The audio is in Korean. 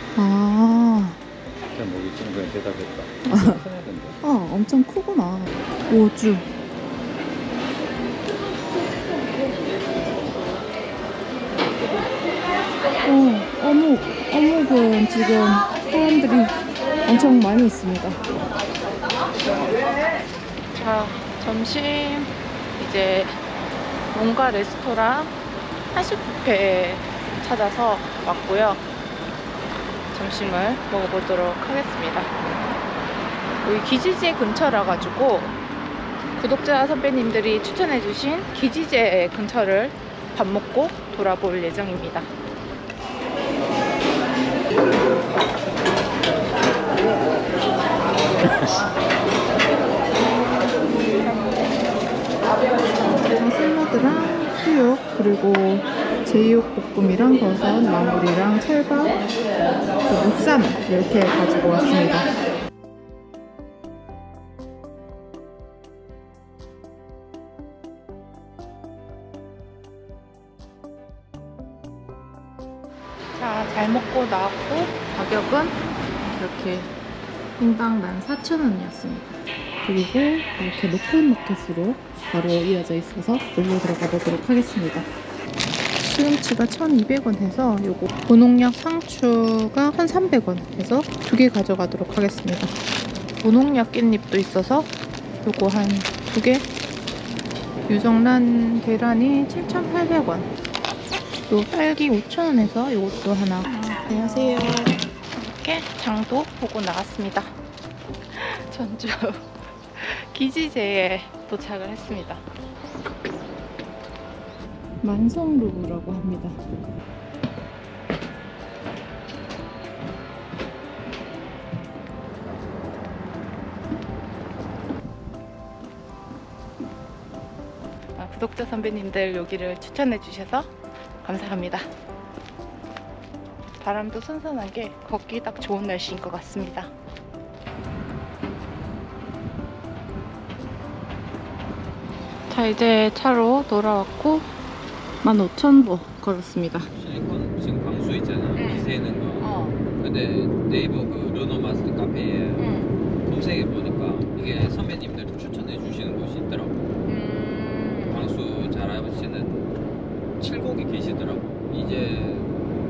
아, 진짜 모기 친구에 대답했다. 해야 된다. 아, 엄청 크구나. 오주. 어, 어묵, 어묵은 지금 사람들이 엄청 많이 있습니다. 자, 점심 이제 뭔가 레스토랑 한식 뷔페 찾아서 왔고요. 점심을 먹어보도록 하겠습니다. 여기 기지제 근처라 가지고 구독자 선배님들이 추천해주신 기지제 근처를 밥 먹고 돌아볼 예정입니다. 샐러드랑 수육 그리고 제육볶음이랑 버섯 나물이랑 찰밥 그 무쌈 이렇게 가지고 왔습니다. 자, 잘 먹고 나왔고 가격은 이렇게 인당 14,000원이었습니다. 그리고 이렇게 높은 마켓으로 바로 이어져 있어서 놀러 들어가 보도록 하겠습니다. 시금치가 1,200원 해서 요거 고농약 상추가 1,300원 해서 두 개 가져가도록 하겠습니다. 고농약 깻잎도 있어서 요거 한 두 개. 유정란 계란이 7,800원. 또 딸기 5,000원 해서 요것도 하나. 안녕하세요. 이렇게 장도 보고 나왔습니다. 전주 기지제에 도착을 했습니다. 만성루브라고 합니다. 아, 구독자 선배님들 여기를 추천해 주셔서 감사합니다. 바람도 선선하게 걷기 딱 좋은 날씨인 것 같습니다. 자 이제 차로 돌아왔고 15,000보 걸었습니다. 실리콘 지금 방수 있잖아. 응. 기세는 거. 어, 근데 네이버 그 르노 마스터 카페에 응. 검색해 보니까 이게 선배님들 추천해 주시는 곳이 있더라고. 음, 방수 잘 아시는 칠곡이 계시더라고. 이제